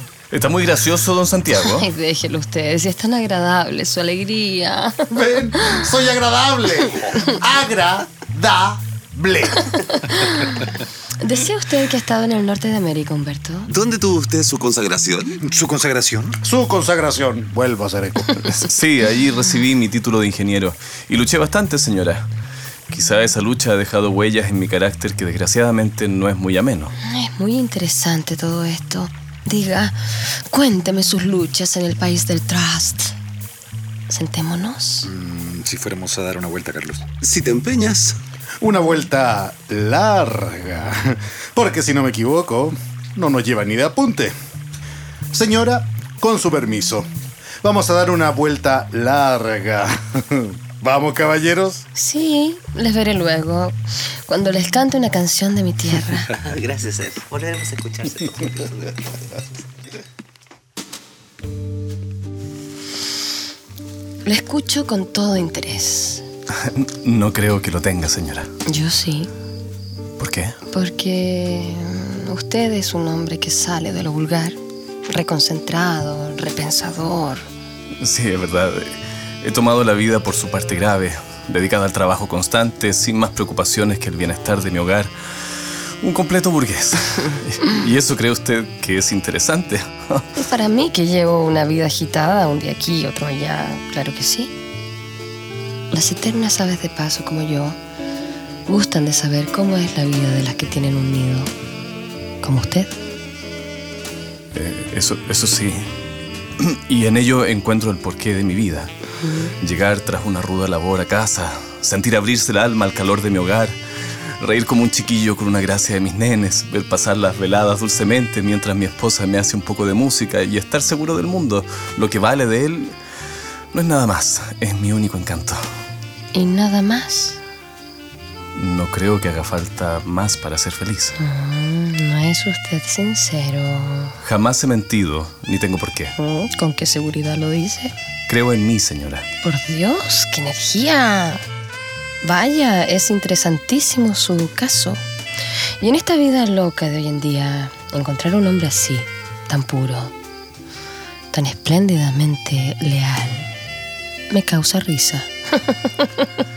Está muy gracioso, don Santiago. Ay, déjelo ustedes, es tan agradable su alegría. Ven, soy agradable. Agradable. Decía usted que ha estado en el norte de América, Humberto. ¿Dónde tuvo usted su consagración? ¿Su consagración? Su consagración. Vuelvo a ser eco. Sí, allí recibí mi título de ingeniero. Y luché bastante, señora. Quizá esa lucha ha dejado huellas en mi carácter que desgraciadamente no es muy ameno. Es muy interesante todo esto. Diga, cuénteme sus luchas en el país del Trust. Sentémonos. Mm, Si fuéramos a dar una vuelta, Carlos. Si te empeñas. Una vuelta larga. Porque si no me equivoco, no nos lleva ni de apunte. Señora, con su permiso, vamos a dar una vuelta larga. Vamos, caballeros. Sí, les veré luego, cuando les cante una canción de mi tierra. Gracias, Ed. Volveremos a este escucharse. Lo escucho con todo interés. No creo que lo tenga, señora. Yo sí, ¿Por qué? porque mm, usted es un hombre que sale de lo vulgar, reconcentrado, repensador. Sí, es verdad. He tomado la vida por su parte grave, dedicada al trabajo constante, sin más preocupaciones que el bienestar de mi hogar. Un completo burgués. ¿Y eso cree usted que es interesante? Y para mí que llevo una vida agitada, un día aquí, otro allá, claro que sí. Las eternas aves de paso como yo gustan de saber cómo es la vida de las que tienen un nido, como usted. Eh, eso, eso sí. Y en ello encuentro el porqué de mi vida. Llegar tras una ruda labor a casa, sentir abrirse el alma al calor de mi hogar, reír como un chiquillo con una gracia de mis nenes, ver pasar las veladas dulcemente mientras mi esposa me hace un poco de música y estar seguro del mundo. Lo que vale de él no es nada más, es mi único encanto. Y nada más. No creo que haga falta más para ser feliz. Mm, no es usted sincero. Jamás he mentido, ni tengo por qué. Mm, ¿Con qué seguridad lo dice? Creo en mí, señora. Por Dios, qué energía. Vaya, es interesantísimo su caso. Y en esta vida loca de hoy en día, encontrar un hombre así, tan puro, tan espléndidamente leal, me causa risa.